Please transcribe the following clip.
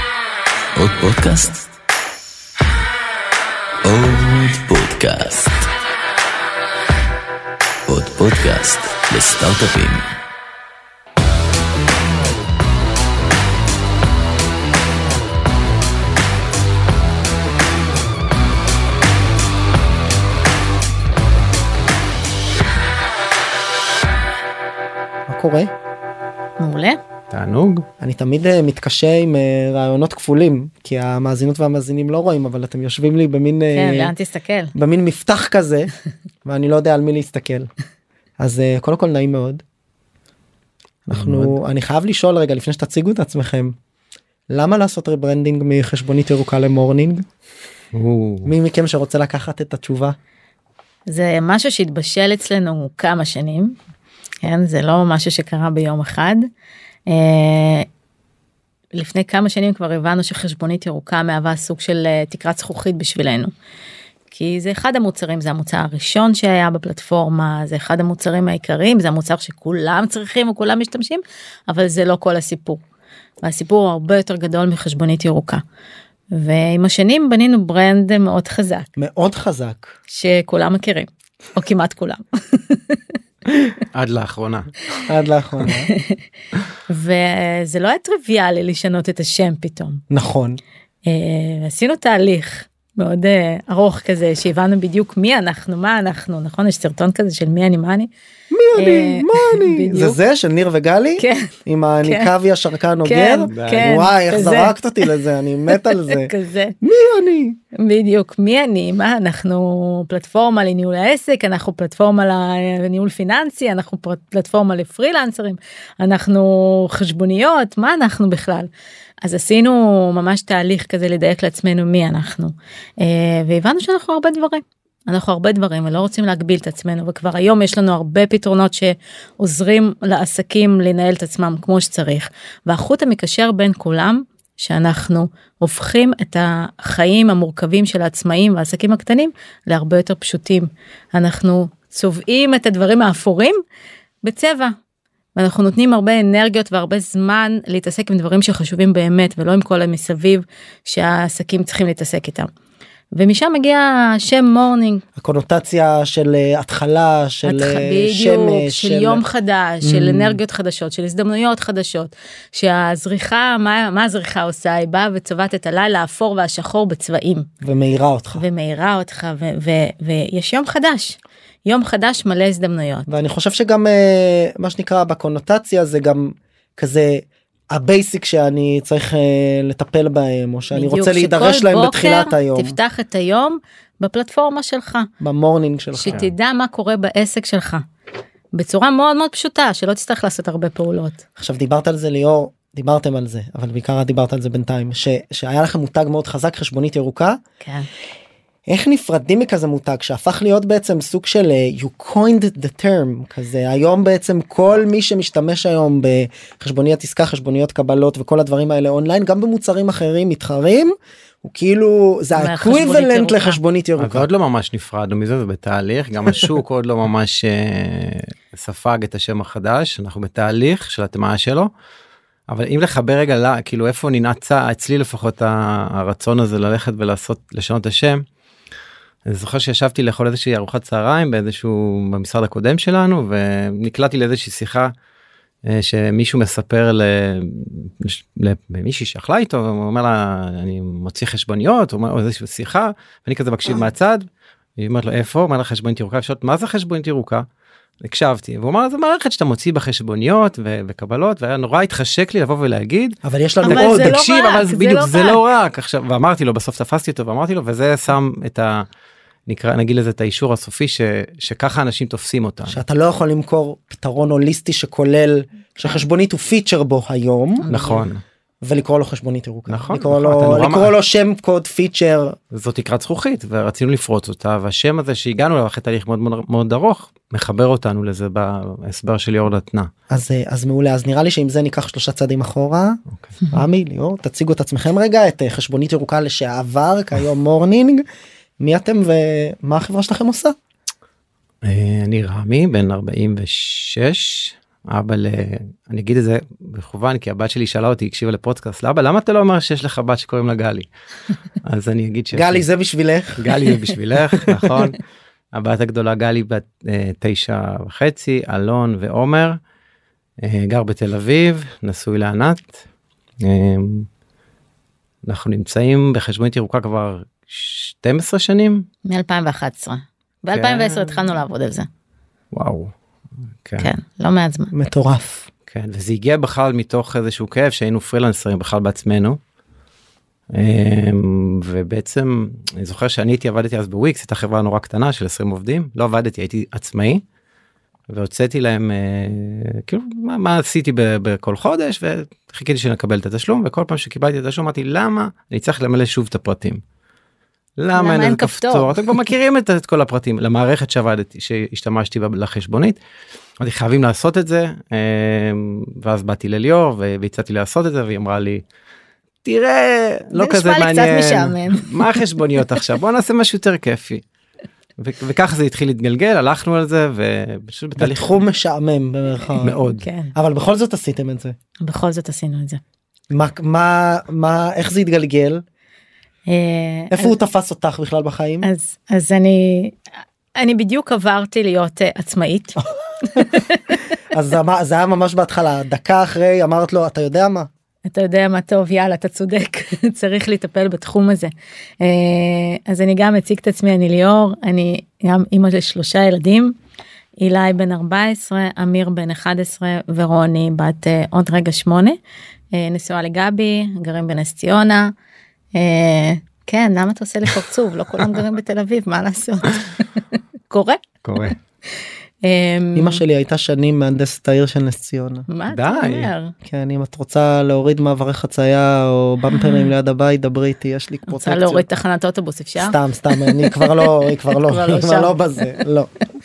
עוד פודקאסט? עוד פודקאסט. עוד פודקאסט לסטארט-אפים. קורה? מעולה. תענוג. אני תמיד uh, מתקשה עם uh, רעיונות כפולים כי המאזינות והמאזינים לא רואים אבל אתם יושבים לי במין כן, uh, לאן תסתכל במין מפתח כזה ואני לא יודע על מי להסתכל. אז uh, קודם כל נעים מאוד. אנחנו אני חייב לשאול רגע לפני שתציגו את עצמכם למה לעשות ריברנדינג מחשבונית ירוקה למורנינג? מי מכם שרוצה לקחת את התשובה? זה משהו שהתבשל אצלנו כמה שנים כן זה לא משהו שקרה ביום אחד. אה, לפני כמה שנים כבר הבנו שחשבונית ירוקה מהווה סוג של אה, תקרת זכוכית בשבילנו. כי זה אחד המוצרים זה המוצר הראשון שהיה בפלטפורמה זה אחד המוצרים העיקריים זה המוצר שכולם צריכים וכולם משתמשים אבל זה לא כל הסיפור. והסיפור הוא הרבה יותר גדול מחשבונית ירוקה. ועם השנים בנינו ברנד מאוד חזק מאוד חזק שכולם מכירים או כמעט כולם. עד לאחרונה. עד לאחרונה. וזה לא היה טריוויאלי לשנות את השם פתאום. נכון. אה, עשינו תהליך מאוד אה, ארוך כזה שהבנו בדיוק מי אנחנו מה אנחנו נכון יש סרטון כזה של מי אני מה אני. מי אני? אה, מה אני? זה זה של ניר וגלי? כן. עם הניקבי כן. השרקן אוגר כן, כן, וואי איך. זרקת אותי לזה אני מת על זה. כזה. מי אני? בדיוק מי אני? מה אנחנו פלטפורמה לניהול העסק אנחנו פלטפורמה לניהול פיננסי אנחנו פלטפורמה לפרילנסרים אנחנו חשבוניות מה אנחנו בכלל. אז עשינו ממש תהליך כזה לדייק לעצמנו מי אנחנו. אה, והבנו שאנחנו הרבה דברים. אנחנו הרבה דברים ולא רוצים להגביל את עצמנו וכבר היום יש לנו הרבה פתרונות שעוזרים לעסקים לנהל את עצמם כמו שצריך והחוט המקשר בין כולם שאנחנו הופכים את החיים המורכבים של העצמאים והעסקים הקטנים להרבה יותר פשוטים. אנחנו צובעים את הדברים האפורים בצבע. ואנחנו נותנים הרבה אנרגיות והרבה זמן להתעסק עם דברים שחשובים באמת ולא עם כל המסביב שהעסקים צריכים להתעסק איתם. ומשם מגיע השם מורנינג. הקונוטציה של אה, התחלה של. אה, בדיוק, שמש של יום חדש, של אנרגיות חדשות, של הזדמנויות חדשות. שהזריחה, מה, מה הזריחה עושה? היא באה וצובעת את הלילה האפור והשחור בצבעים. ומאירה אותך ומאירה אותך, ו- ו- ויש יום חדש. יום חדש מלא הזדמנויות. ואני חושב שגם אה, מה שנקרא בקונוטציה זה גם כזה הבייסיק שאני צריך אה, לטפל בהם או שאני בדיוק, רוצה להידרש להם בתחילת היום תפתח את היום בפלטפורמה שלך, במורנינג שלך. שתדע מה קורה בעסק שלך. בצורה מאוד מאוד פשוטה, שלא תצטרך לעשות הרבה פעולות. עכשיו דיברת על זה ליאור דיברתם על זה אבל בעיקר דיברת על זה בינתיים ש, שהיה לכם מותג מאוד חזק חשבונית ירוקה כן. איך נפרדים מכזה מותג שהפך להיות בעצם סוג של אה, you coined the term כזה היום בעצם כל מי שמשתמש היום בחשבוניות עסקה חשבוניות קבלות וכל הדברים האלה אונליין גם במוצרים אחרים מתחרים. הוא כאילו זה האקוויבלנט ירוקה. לחשבונית ירוקה. עוד לא ממש נפרדנו מזה זה בתהליך גם השוק עוד לא ממש אה, ספג את השם החדש אנחנו בתהליך של הטמעה שלו. אבל אם לחבר רגע לה, כאילו איפה ננעצה אצלי לפחות הרצון הזה ללכת ולעשות לשנות את השם. אני זוכר שישבתי לאכול איזושהי ארוחת צהריים באיזשהו במשרד הקודם שלנו ונקלעתי לאיזושהי שיחה אה, שמישהו מספר למישהי שאכלה איתו הוא אומר לה אני מוציא חשבוניות או איזושהי שיחה ואני כזה מקשיב מהצד. היא אומרת לו איפה? אומר לה חשבונית ירוקה אפשר מה זה חשבונית ירוקה? הקשבתי והוא אמר זה מערכת שאתה מוציא בחשבוניות ו- וקבלות והיה נורא התחשק לי לבוא ולהגיד אבל יש לנו עוד תקשיב אבל זה בדיוק לא זה. לא רק עכשיו ואמרתי לו בסוף תפסתי אותו ואמרתי לו וזה שם את ה... נקרא נגיד לזה את האישור הסופי ש, שככה אנשים תופסים אותה. שאתה לא יכול למכור פתרון הוליסטי שכולל שחשבונית הוא פיצ'ר בו היום נכון ולקרוא לו חשבונית ירוקה. נכון, לקרוא נכון, לו לקרוא מה- לו שם קוד פיצ'ר זאת תקרת זכוכית ורצינו לפרוץ אותה והשם הזה שהגענו אליו אחרי תהליך מאוד מאוד, מאוד ארוך מחבר אותנו לזה בהסבר של ליאור נתנה. אז אה, אז מעולה אז נראה לי שעם זה ניקח שלושה צעדים אחורה. אוקיי. רמי ליאור תציגו את עצמכם רגע את אה, חשבונית ירוקה לשעבר כיום מורנינג. מי אתם ומה החברה שלכם עושה? אה, אני רמי בן 46 אבא ל... אני אגיד את זה בכוון כי הבת שלי שאלה אותי הקשיבה לפודקאסט לאבא למה אתה לא אומר שיש לך בת שקוראים לה גלי. אז אני אגיד שיש גלי לי- זה בשבילך. גלי זה בשבילך נכון. הבת הגדולה גלי בת אה, תשע וחצי אלון ועומר אה, גר בתל אביב נשוי לענת. אנחנו נמצאים בחשבונית ירוקה כבר 12 שנים מ-2011. ב-2010 כן. התחלנו לעבוד על זה. וואו. כן. כן, לא מעט זמן. מטורף. כן וזה הגיע בכלל מתוך איזשהו כאב שהיינו פרילנסרים בכלל בעצמנו. אמ, ובעצם אני זוכר שאני הייתי עבדתי אז בוויקס הייתה חברה נורא קטנה של 20 עובדים לא עבדתי הייתי עצמאי. והוצאתי להם אה, כאילו מה, מה עשיתי בכל חודש וחיכיתי שנקבל את התשלום וכל פעם שקיבלתי את התשלום אמרתי למה אני צריך למלא שוב את הפרטים. למה אין כפתור? כפתור אתם כבר מכירים את, את כל הפרטים למערכת שעבדתי שהשתמשתי בה לחשבונית. אמרתי חייבים לעשות את זה אה, ואז באתי לליאור והצעתי לעשות את זה והיא אמרה לי. תראה לא זה כזה מעניין משעמם." מה החשבוניות עכשיו בוא נעשה משהו יותר כיפי. ו- וככה זה התחיל להתגלגל הלכנו על זה ופשוט בתהליך בתחום משעמם במרכאות. מאוד כן, אבל בכל זאת עשיתם את זה. בכל זאת עשינו את זה. מה מה מה איך זה התגלגל איפה הוא תפס אותך בכלל בחיים. אז אז אני אני בדיוק עברתי להיות אה, עצמאית אז זה היה ממש בהתחלה דקה אחרי אמרת לו אתה יודע מה אתה יודע מה טוב יאללה אתה צודק צריך לטפל בתחום הזה. אה, אז אני גם אציג את עצמי אני ליאור אני גם אימא לשלושה ילדים. אילי בן 14 אמיר בן 11 ורוני בת אה, עוד רגע שמונה. אה, נשואה לגבי גרים בנס ציונה. אה, כן למה אתה עושה לי פרצוף לא כולם גרים בתל אביב מה לעשות. קורה. קורה. אה, אמא שלי הייתה שנים מהנדסת העיר של נס ציונה. מה. אתה אומר? כן אם את רוצה להוריד מעברי חצייה או במפרים ליד הבית דברי איתי יש לי רוצה פרוטקציות. להוריד תחנת אוטובוס אפשר? סתם סתם אני כבר לא היא כבר לא לא היא כבר שם. לא בזה לא.